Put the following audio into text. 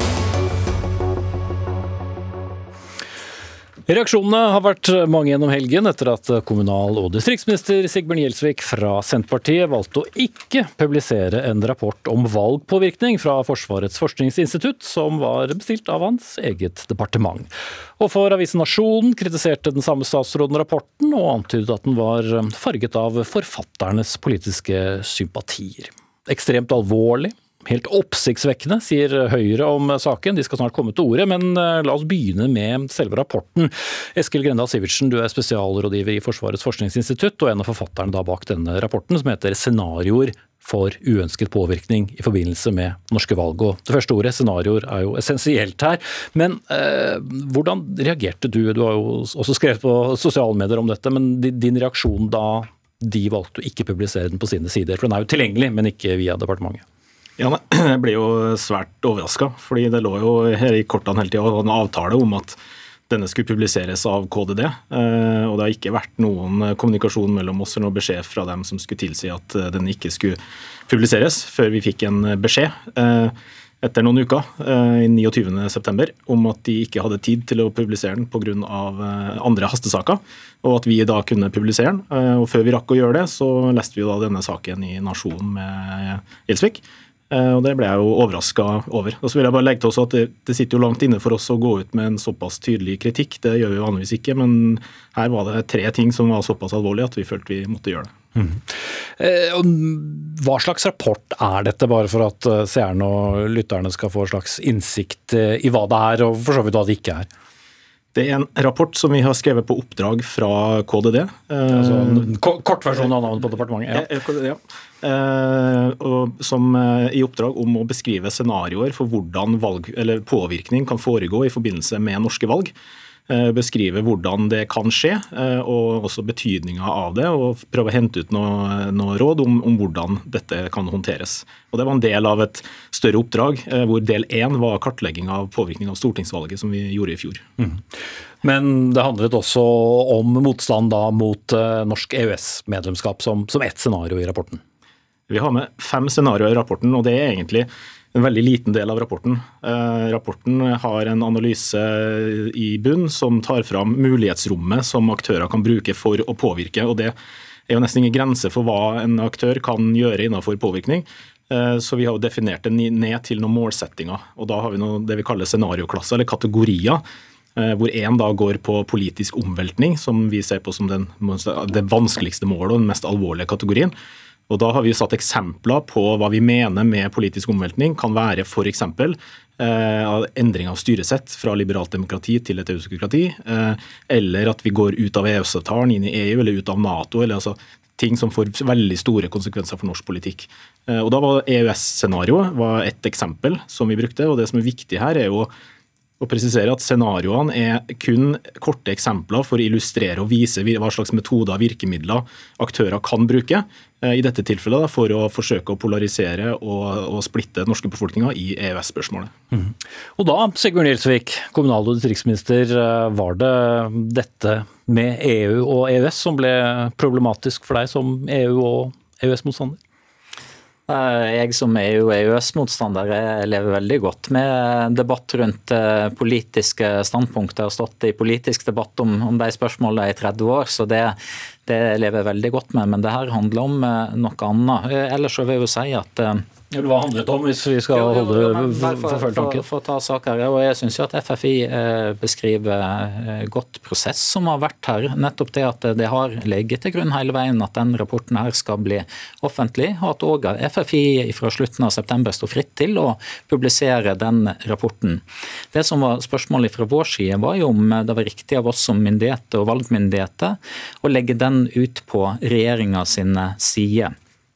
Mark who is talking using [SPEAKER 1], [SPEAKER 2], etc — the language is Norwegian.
[SPEAKER 1] Reaksjonene har vært mange gjennom helgen etter at kommunal- og distriktsminister Sigbjørn Gjelsvik fra Senterpartiet valgte å ikke publisere en rapport om valgpåvirkning fra Forsvarets forskningsinstitutt, som var bestilt av hans eget departement. Og for avisen Nasjonen kritiserte den samme statsråden rapporten, og antydet at den var farget av forfatternes politiske sympatier. Ekstremt alvorlig, Helt oppsiktsvekkende, sier Høyre om saken. De skal snart komme til ordet, men eh, la oss begynne med selve rapporten. Eskil Grendal Sivertsen, du er spesialrådgiver i Forsvarets forskningsinstitutt, og en av forfatterne bak denne rapporten, som heter 'Scenarioer for uønsket påvirkning i forbindelse med norske valg. Og det første ordet, scenarioer, er jo essensielt her. Men eh, hvordan reagerte du? Du har jo også skrevet på sosiale medier om dette, men din reaksjon da de valgte å ikke publisere den på sine sider? For den er jo tilgjengelig, men ikke via departementet.
[SPEAKER 2] Ja, Jeg ble jo svært overraska, fordi det lå jo her i kortene hele tida en avtale om at denne skulle publiseres av KDD. Eh, og det har ikke vært noen kommunikasjon mellom oss eller noen beskjed fra dem som skulle tilsi at eh, den ikke skulle publiseres, før vi fikk en beskjed eh, etter noen uker, i 29.9, om at de ikke hadde tid til å publisere den pga. andre hastesaker, og at vi da kunne publisere den. Og Før vi rakk å gjøre det, så leste vi da denne saken i Nasjonen med Gjelsvik. Eh, og Det ble jeg jo overraska over. Og så vil jeg bare legge til også at det, det, sitter jo langt inne for oss å gå ut med en såpass tydelig kritikk. Det gjør vi vanligvis ikke, men her var det tre ting som var såpass alvorlige at vi følte vi måtte gjøre det. Mm.
[SPEAKER 1] Hva slags rapport er dette, bare for at eh, seerne og lytterne skal få en slags innsikt i hva det er, og for så vidt hva det ikke er?
[SPEAKER 2] Det er en rapport som vi har skrevet på oppdrag fra KDD.
[SPEAKER 1] Altså, Kortversjonen av navnet på departementet?
[SPEAKER 2] Ja. ja. Uh, som i oppdrag om å beskrive scenarioer for hvordan valg, påvirkning kan foregå i forbindelse med norske valg. Uh, beskrive hvordan det kan skje, og også betydninga av det. Og prøve å hente ut noe, noe råd om, om, hvordan dette kan håndteres. Og Det var en del av et større oppdrag, hvor del én var kartlegging av påvirkning av stortingsvalget, som vi gjorde i fjor. Mm.
[SPEAKER 1] Men det handlet også om motstand da mot norsk EØS-medlemskap som, som ett scenario i rapporten?
[SPEAKER 2] Vi har med fem scenarioer i rapporten, og det er egentlig en veldig liten del av rapporten. Eh, rapporten har en analyse i bunn som tar fram mulighetsrommet som aktører kan bruke for å påvirke. og Det er jo nesten ingen grense for hva en aktør kan gjøre innenfor påvirkning. Eh, så vi har jo definert det ned til noen målsettinger. og Da har vi noe, det vi kaller scenarioklasser, eller kategorier. Eh, hvor én da går på politisk omveltning, som vi ser på som den, det vanskeligste målet og den mest alvorlige kategorien. Og Da har vi satt eksempler på hva vi mener med politisk omveltning kan være f.eks. Eh, endring av styresett fra liberalt demokrati til et autokrati, eh, eller at vi går ut av EØS-avtalen, inn i EU eller ut av Nato. eller altså ting som får veldig store konsekvenser for norsk politikk. Eh, og Da var EØS-scenarioet et eksempel som vi brukte. og Det som er viktig her, er jo å presisere at Scenarioene er kun korte eksempler for å illustrere og vise hva slags metoder og virkemidler aktører kan bruke. Eh, I dette tilfellet for å forsøke å polarisere og, og splitte den norske befolkninga i EØS-spørsmålet. Mm.
[SPEAKER 1] Og da, Sigbjørn Gjelsvik, kommunal- og distriktsminister, eh, var det dette med EU og EØS som ble problematisk for deg som EU- og EØS-motstander?
[SPEAKER 3] Eh, jeg som EU- og EØS-motstander lever veldig godt med debatt rundt eh, politiske standpunkter. Jeg har stått i politisk debatt om, om de spørsmålene i 30 år, så det, det lever jeg veldig godt med. Men det her handler om eh, noe annet. Ellers så vil jeg jo si at
[SPEAKER 1] hva handlet det om, hvis vi skal holde forfølge tanken?
[SPEAKER 3] For, å ta sak her, og Jeg syns at FFI eh, beskriver eh, godt prosess som har vært her. Nettopp det at det har ligget til grunn hele veien at den rapporten her skal bli offentlig, og at òg FFI fra slutten av september står fritt til å publisere den rapporten. Det som var Spørsmålet fra vår side var jo om det var riktig av oss som myndigheter og valgmyndigheter å legge den ut på regjeringa sine sider.